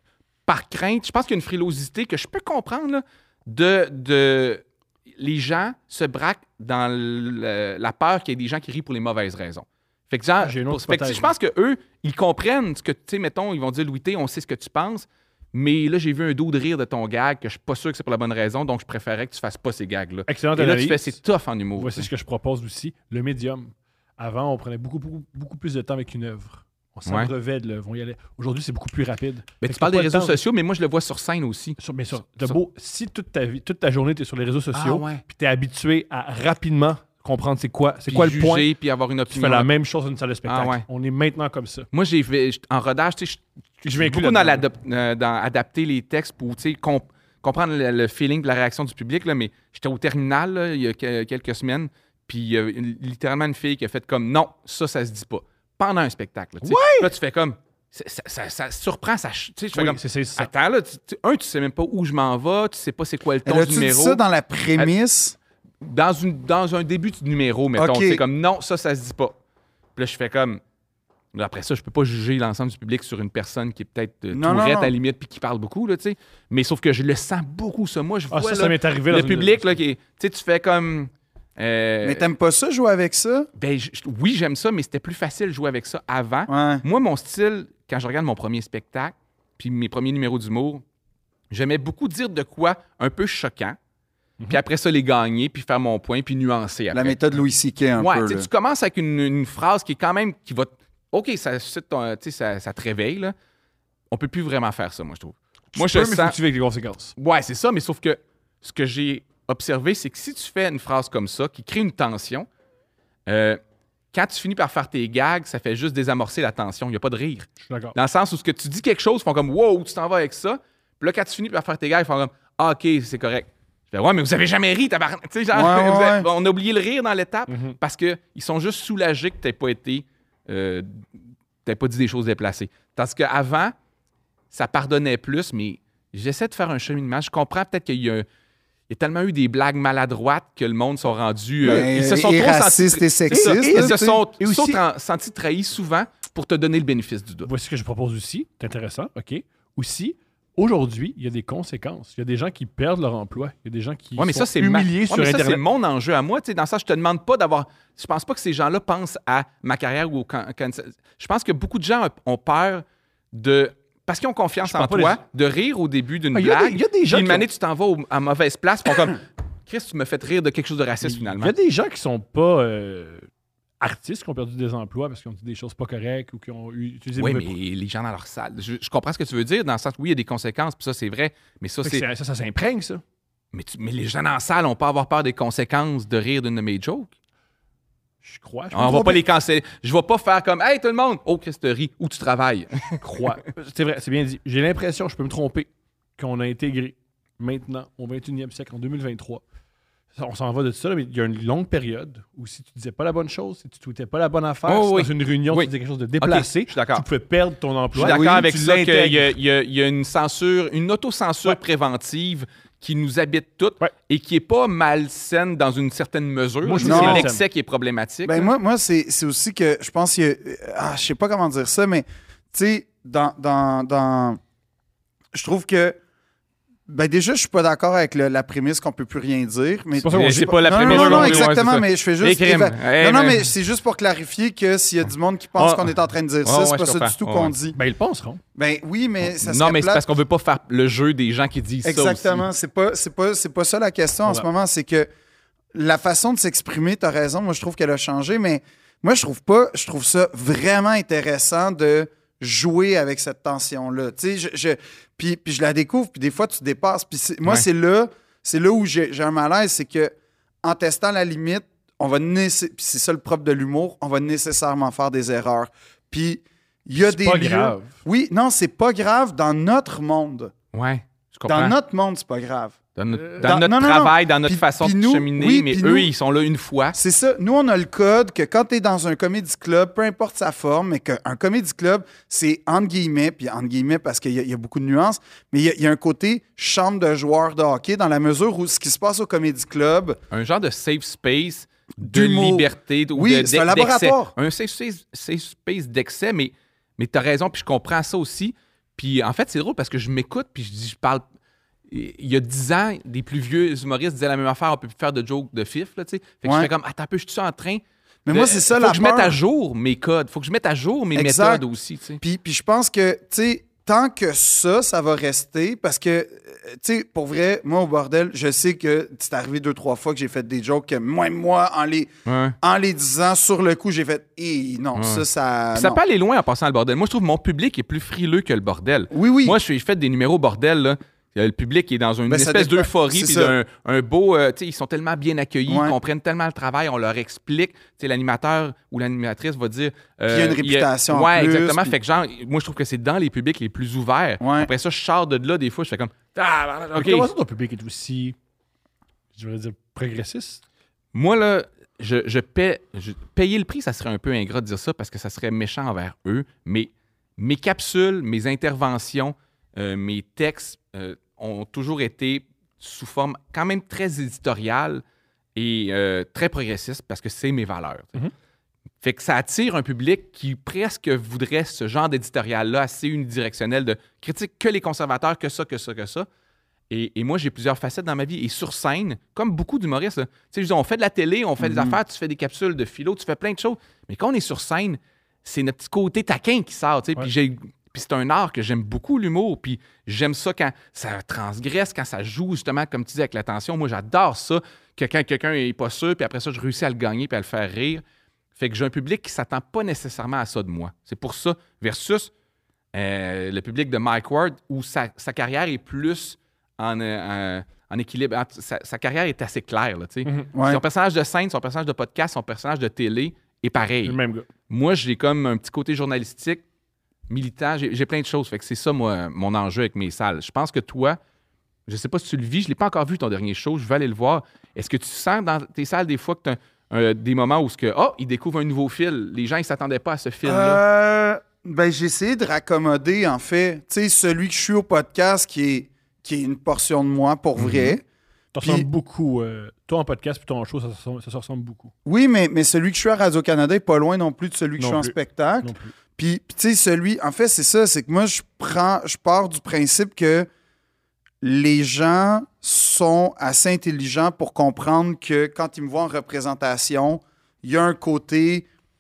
par crainte, je pense qu'il y a une frilosité que je peux comprendre là, de, de- Les gens se braquent dans le- la peur qu'il y ait des gens qui rient pour les mauvaises raisons. Fait que, genre, J'ai une pour- autre fait que hypothèse. je pense qu'eux, ils comprennent ce que, tu sais, mettons, ils vont dire Louis T, on sait ce que tu penses, mais là, j'ai vu un dos de rire de ton gag que je suis pas sûr que c'est pour la bonne raison, donc je préférais que tu fasses pas ces gags-là. Excellente Et là, tu analyse. fais, c'est tough en humour. Voici ce que je propose aussi, le médium. Avant, on prenait beaucoup, beaucoup, beaucoup plus de temps avec une œuvre. On s'abrevait de l'œuvre, on y allait. Aujourd'hui, c'est beaucoup plus rapide. Mais Fait tu que t'as parles des pas le réseaux temps. sociaux, mais moi, je le vois sur scène aussi. Sur- mais ça, t'as sur- Ah, beau, si toute ta vie, toute ta journée, tu es sur les réseaux sociaux, ouais. puis tu es habitué à rapidement comprendre c'est quoi, c'est quoi le juger, point, puis avoir une tu opinion. fais la même chose dans une salle de spectacle. Ah ouais. On est maintenant comme ça. Moi, j'ai fait- j't- en rodage, tu sais, je- je Je m'inclus beaucoup dans, là-dedans. l'adop- euh, dans adapter les textes pour, tu sais, comp- comprendre le, le feeling de la réaction du public, là, mais j'étais au terminal, là, il y a que- quelques semaines, puis il y a une- littéralement une fille qui a fait comme « Non, ça, ça se dit pas. » Pendant un spectacle. là, tu sais. Là, tu fais comme... c'est- Ça, ça- ça surprend, ça... ch- Tu sais, je fais Oui, comme... c'est- c'est ça. Attends, là, tu- tu- un, tu sais même pas où je m'en vais, tu sais pas c'est quoi le ton Elle du a-tu dit numéro. ça dans la prémisse? dans, une, dans un début de numéro, mettons. Ok. C'est comme non, ça, ça se dit pas. Puis là, je fais comme. Là, Après ça, je peux pas juger l'ensemble du public sur une personne qui est peut-être euh, Non, non, tourette non. à la limite puis qui parle beaucoup, là, tu sais. Mais sauf que je le sens beaucoup, ça. Moi, je Ah, vois ça, là, ça m'est arrivé le dans une- public, là, qui est- Tu sais, tu fais comme. euh, Mais t'aimes pas ça, jouer avec ça? ben, je- je- oui, j'aime ça, mais c'était plus facile de jouer avec ça avant. Ouais. Moi, mon style, quand je regarde mon premier spectacle, puis mes premiers numéros d'humour, j'aimais beaucoup dire de quoi un peu choquant, puis après ça, les gagner, puis faire mon point, puis nuancer après. La méthode Louis C.K. un Ouais, peu. tu sais, là. tu commences avec une, une phrase qui est quand même qui va. t- OK, ça, suscite ton- tu sais, ça, ça te réveille, là. On peut plus vraiment faire ça, moi, je trouve. Moi, je peux, mais faut sens- que tu vis avec les conséquences. Ouais, c'est ça, mais sauf que ce que j'ai observé, c'est que si tu fais une phrase comme ça, qui crée une tension, euh, quand tu finis par faire tes gags, ça fait juste désamorcer la tension. Il n'y a pas de rire. Je suis d'accord. Dans le sens où ce que tu dis quelque chose, ils font comme Wow, tu t'en vas avec ça. Puis là, quand tu finis par faire tes gags, ils font comme Ah, OK, c'est correct. Je fais Ouais, mais vous avez jamais ri, tabarnak. Tu sais, genre, Ouais, ouais, vous avez- ouais. Mhm. on a oublié le rire dans l'étape parce qu'ils sont juste soulagés que tu pas été. euh, t'aies pas dit des choses déplacées. Parce qu'avant, ça pardonnait plus, mais j'essaie de faire un cheminement. Je comprends peut-être qu'il y a. il y a tellement eu des blagues maladroites que le monde sont rendus. euh, Ben, ils se sont et trop sentis- racistes et C'est ça, sexistes, Ils là, se tu sais. sont, Et sont aussi- tra- sentis trahis souvent pour te donner le bénéfice du doute. Voici ce que je propose aussi. C'est intéressant, OK? Aussi, aujourd'hui, il y a des conséquences. Il y a des gens qui perdent leur emploi. Il y a des gens qui Ouais, mais sont ça, c'est ma- humiliés ouais, sur mais ça, c'est Internet. mon enjeu à moi. Tu sais, Dans ça, je te demande pas d'avoir. Je pense pas que ces gens-là pensent à ma carrière ou au can- can- Je pense que beaucoup de gens ont peur de. Parce qu'ils ont confiance Je en parle pas toi, de rire au début d'une Ah, il y a blague. des- il y a des gens puis une qui ont- année, tu t'en vas au- à mauvaise place. Puis ils font comme. Chris, tu me fais rire de quelque chose de raciste Il finalement. y a des gens qui sont pas euh, artistes, qui ont perdu des emplois parce qu'ils ont dit des choses pas correctes ou qui ont eu- utilisé Oui, mauvais mais les gens dans leur salle. Je, je comprends ce que tu veux dire, dans le sens que oui, il y a des conséquences, puis ça, c'est vrai. Mais ça, Fait c'est. que c'est- Ça, ça s'imprègne, ça. Mais, tu- mais les gens dans la salle ont pas à avoir peur des conséquences de rire d'une de mes jokes. Je crois. Je Ah, On crois, va pas les canceller. Je vais pas faire comme Hey tout le monde! Oh Chris, te ris, où tu travailles? mais je crois. C'est vrai, c'est bien dit. J'ai l'impression, je peux me tromper, qu'on a intégré maintenant, au 21e siècle, en 2023. Ça, On s'en va de ça, là, mais il y a une longue période où si tu disais pas la bonne chose, si tu tweetais pas la bonne affaire, Oh, si oui. dans une réunion, Oui. tu disais quelque chose de déplacé, je suis d'accord. tu pouvais perdre ton Je suis emploi. d'accord oui, avec tu ça qu'il y, a- l'intègres. il y a- il y a une censure, une autocensure préventive qui nous habite toutes Ouais. et qui est pas malsaine dans une certaine mesure. Moi, je C'est trouve que c'est l'excès qui est problématique. Ben, là. moi, moi c'est c'est aussi que je pense qu'il y a. Ah, je sais pas comment dire ça, mais tu sais, dans, dans, dans- Je trouve que. Ben déjà, je suis pas d'accord avec le- la prémisse qu'on peut plus rien dire. Mais C'est pas ça qu'on Mais dit. c'est pas la non, prémisse Non, non, qu'on non, dit, ouais, exactement, c'est ça. mais je fais Les juste. crimes. Eh, non, non, mais- mais c'est juste pour clarifier que s'il y a du monde qui pense Ah. qu'on est en train de dire Ah, ça, ouais, c'est je pas ça comprends. du tout Ah, qu'on ouais. dit. Ben, ils le penseront. Ben oui, mais ça serait non, mais c'est plate. parce qu'on veut pas faire le jeu des gens qui disent ça. aussi. Exactement. C'est pas, c'est pas, c'est pas ça la question en Voilà. ce moment. C'est que la façon de s'exprimer, t'as raison. Moi, je trouve qu'elle a changé, mais moi, je trouve pas. Je trouve ça vraiment intéressant de jouer avec cette tension-là. Tu sais, je, je- puis, puis je la découvre, puis des fois, tu dépasses. Puis c'est- moi, Ouais. c'est là, c'est là où j'ai j'ai un malaise, c'est que en testant la limite, on va nécess- puis c'est ça le propre de l'humour, on va nécessairement faire des erreurs. Puis il y a C'est des pas lieux- grave. Oui, non, c'est pas grave dans notre monde. Ouais, je comprends. Dans notre monde, c'est pas grave. Dans notre, dans Dans- notre non, non, non. travail, dans notre Puis- façon puis de nous- cheminer, oui, mais puis eux, nous- ils sont là une fois. C'est ça. Nous, on a le code que quand tu es dans un comédie club, peu importe sa forme, mais qu'un comédie club, c'est entre guillemets, puis entre guillemets parce qu'il y, a- il y a beaucoup de nuances, mais il y a- il y, a un côté chambre de joueurs de hockey dans la mesure où ce qui se passe au comédie club, Un genre de safe space de D'humour. liberté. de- ou Oui, de- c'est un d'excès. laboratoire. Un safe space, safe space d'excès, mais, mais t'as raison, puis je comprends ça aussi. Puis en fait, c'est drôle parce que je m'écoute, puis je dis, je parle. Il y a 10 ans, des plus vieux humoristes disaient la même affaire, on peut plus faire de jokes de fif, là, tu sais. Fait que je Ouais. fais comme, attends un peu, je suis en train. mais de- moi, c'est ça Faut la que je mette peur. à jour mes codes, faut que je mette à jour mes Exact. méthodes aussi, tu sais. Puis, puis je pense que, tu sais, tant que ça, ça va rester, parce que, euh, tu sais, pour vrai, moi, au bordel, je sais que c'est arrivé deux, trois fois que j'ai fait des jokes que moi, moi, en les, Ouais. en les disant sur le coup, j'ai fait, et non, Ouais. ça, ça. Puis ça Ah non. peut aller loin en passant le bordel. Moi, je trouve que mon public est plus frileux que le bordel. Oui, oui. Moi, je fais- je fais des numéros bordel, là. Euh, Le public est dans une Ben, ça espèce dépend. d'euphorie, C'est puis ça. d'un un beau. euh, tu sais, ils sont tellement bien accueillis, Ouais. ils comprennent tellement le travail, on leur explique. Tu sais, l'animateur ou l'animatrice va dire. Puis euh, il y a une réputation en Ouais, plus, exactement. puis- Fait que, genre, moi, je trouve que c'est dans les publics les plus ouverts. Ouais. Après ça, je sors de là, des fois, je fais comme. Ah, Mais OK. Comment ça ton public est aussi, je voudrais dire, progressiste? Moi, là, je, je paie. je- payer le prix, ça serait un peu ingrat de dire ça parce que ça serait méchant envers eux. Mais mes capsules, mes interventions, euh, mes textes euh, ont toujours été sous forme quand même très éditoriale et euh, très progressiste parce que c'est mes valeurs. tu sais. Mhm. Fait que ça attire un public qui presque voudrait ce genre d'éditorial-là assez unidirectionnel de critique que les conservateurs, que ça, que ça, que ça. Et, et moi, j'ai plusieurs facettes dans ma vie. Et sur scène, comme beaucoup d'humoristes, là, tu sais, je dis, on fait de la télé, on fait des Mhm. affaires, tu fais des capsules de philo, tu fais plein de choses. Mais quand on est sur scène, c'est notre petit côté taquin qui sort. tu sais. Ouais. Puis j'ai- puis c'est un art que j'aime beaucoup, l'humour. Puis j'aime ça quand ça transgresse, quand ça joue, justement, comme tu dis, avec l'attention. Moi, j'adore ça, que quand quelqu'un est pas sûr, puis après ça, je réussis à le gagner puis à le faire rire. Fait que j'ai un public qui s'attend pas nécessairement à ça de moi. C'est pour ça, versus euh, le public de Mike Ward, où sa, sa carrière est plus en, euh, en- en équilibre. En- sa, sa carrière est assez claire, là, tu sais. Ouais. Son personnage de scène, son personnage de podcast, son personnage de télé est pareil. Le même gars. Moi, j'ai comme un petit côté journalistique, militant, j'ai j'ai plein de choses. Fait que c'est ça, moi, mon enjeu avec mes salles. Je pense que toi, je sais pas si tu le vis, je l'ai pas encore vu ton dernier show, je vais aller le voir. Est-ce que tu sens dans tes salles des fois que tu as des moments où ce que, oh, ils découvrent un nouveau fil, les gens, ils s'attendaient pas à ce film-là. Euh, ben, j'ai essayé de raccommoder, en fait, tu sais, celui que je suis au podcast qui est, qui est une portion de moi pour Mhm. vrai. Ça Puis- ressemble beaucoup. euh, toi en podcast, puis toi en show, ça, se ressemble- ça se ressemble beaucoup. Oui, mais, mais celui que je suis à Radio-Canada est pas loin non plus de celui que Non je suis plus. en spectacle. Non plus. Puis, puis tu sais, celui. En fait, c'est ça, c'est que moi, je prends. Je pars du principe que les gens sont assez intelligents pour comprendre que quand ils me voient en représentation, il y a un côté.